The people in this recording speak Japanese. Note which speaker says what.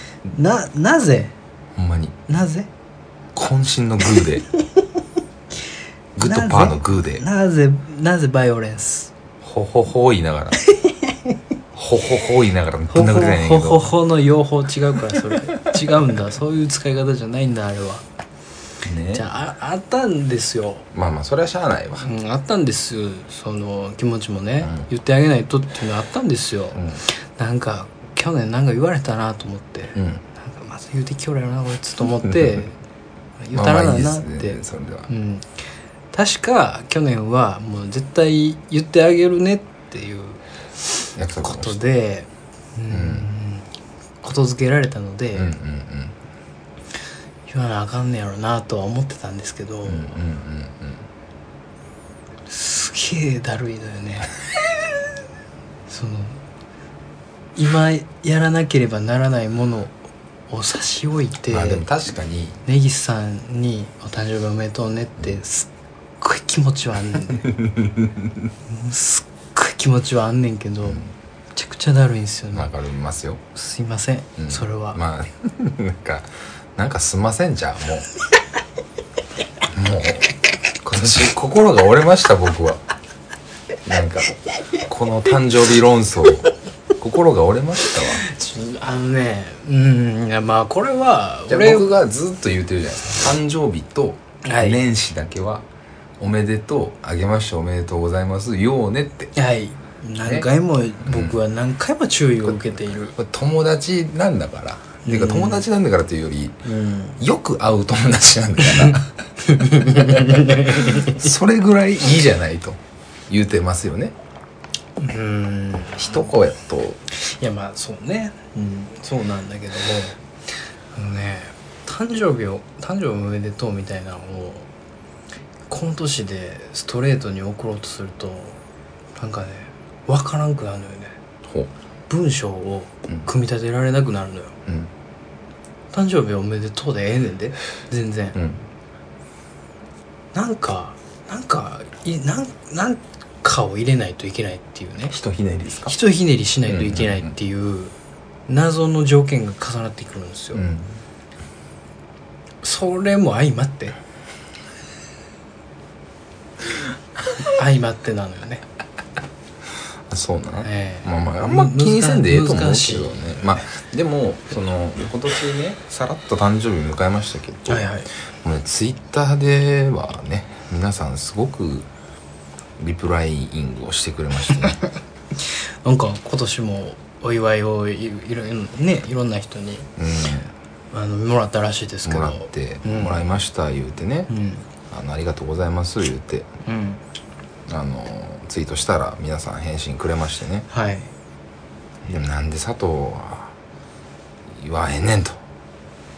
Speaker 1: ななぜ
Speaker 2: ほんまに
Speaker 1: なぜ
Speaker 2: 渾身のグーでグッドパーのグーで
Speaker 1: なぜなぜバイオレンス
Speaker 2: ほほほ言いながらほほほ言いながらぶん
Speaker 1: ほ
Speaker 2: 殴りたいねん
Speaker 1: ほ
Speaker 2: け
Speaker 1: ほ
Speaker 2: ど
Speaker 1: ほの用法違うからそれ違うんだそういう使い方じゃないんだあれは
Speaker 2: ね
Speaker 1: じゃあああったんですよ
Speaker 2: まあまあそれはしゃあないわ
Speaker 1: うん、あったんですよその気持ちもね、
Speaker 2: うん
Speaker 1: 言ってあげないとっていうのあったんですよ、
Speaker 2: うん
Speaker 1: なんか去年なんか言われたなと思って、
Speaker 2: うん
Speaker 1: なんかまず言うてきよるやろなこいつと思って言うたらななっ
Speaker 2: まあまあいい
Speaker 1: て
Speaker 2: ですねそれでは
Speaker 1: うん、確か去年はもう絶対言ってあげるねっていう
Speaker 2: 約束を
Speaker 1: こ
Speaker 2: し
Speaker 1: と
Speaker 2: て
Speaker 1: で、うん
Speaker 2: ん
Speaker 1: ことづけられたので、
Speaker 2: うんうんうん
Speaker 1: 言わなあかんねやろなとは思ってたんですけど、
Speaker 2: うんうんうんうん
Speaker 1: すげえだるいのよね その今やらなければならないものを差し置いて、
Speaker 2: まあでも確かに
Speaker 1: 根岸さんに「お誕生日おめでとうね」ってすっごい気持ちはあんねんねすっごい気持ちはあんねんけど、めちゃくちゃだるいんですよね、
Speaker 2: わかりますよ、
Speaker 1: すいません、
Speaker 2: うん
Speaker 1: それは、
Speaker 2: まあ なんかなんかすんませんじゃんもうもう今年心が折れました僕はなんかこの誕生日論争心が折れましたわ
Speaker 1: ちょあのねうんいやまあこれは
Speaker 2: じゃあ
Speaker 1: 俺
Speaker 2: 僕がずっと言ってるじゃないですか誕生日と
Speaker 1: はい
Speaker 2: 年始だけは「おめでとうあげましておめでとうございますようね」って
Speaker 1: はい何回も僕は何回も注意を受けている、
Speaker 2: これ友達なんだから、ていうか友達なんだからというより
Speaker 1: うん、
Speaker 2: よく会う友達なんだか らそれぐらいいいじゃないと言うてますよね
Speaker 1: うん、
Speaker 2: 一声と
Speaker 1: いやまあそうね、うん、そうなんだけどもあのね誕生日を誕生日おめでとうみたいなのをこの年でストレートに送ろうとするとなんかね分からんくなるのよね
Speaker 2: ほ
Speaker 1: 文章を
Speaker 2: うん
Speaker 1: 組み立てられなくなるのよ、
Speaker 2: ううん
Speaker 1: 誕生日おめでとうでええねんで全然、
Speaker 2: うん
Speaker 1: なんかなんかいなんなんかを入れないといけないっていうね
Speaker 2: ひとひねりですか
Speaker 1: ひとひねりしないといけないっていう謎の条件が重なってくるんですよ、
Speaker 2: うん
Speaker 1: それも相ま って相まってなのよね
Speaker 2: あそうな、
Speaker 1: ええ
Speaker 2: まあまああんま気にせんでええと思うけど
Speaker 1: 難
Speaker 2: ね
Speaker 1: しい
Speaker 2: まあでもその今年ねさらっと誕生日迎えましたけど、
Speaker 1: はいはい
Speaker 2: もうね、ツイッターではね皆さんすごくリプライイングをしてくれましたね
Speaker 1: なんか今年もお祝いをいいろいろねいろんな人にあのもらったらしいです
Speaker 2: うん
Speaker 1: けど
Speaker 2: もらって
Speaker 1: うん
Speaker 2: もらいました言うてね、
Speaker 1: うん
Speaker 2: あのありがとうございます言うて
Speaker 1: うん
Speaker 2: あのツイートしたら皆さん返信くれましてね
Speaker 1: はい
Speaker 2: でもなんで佐藤は言わへんねんと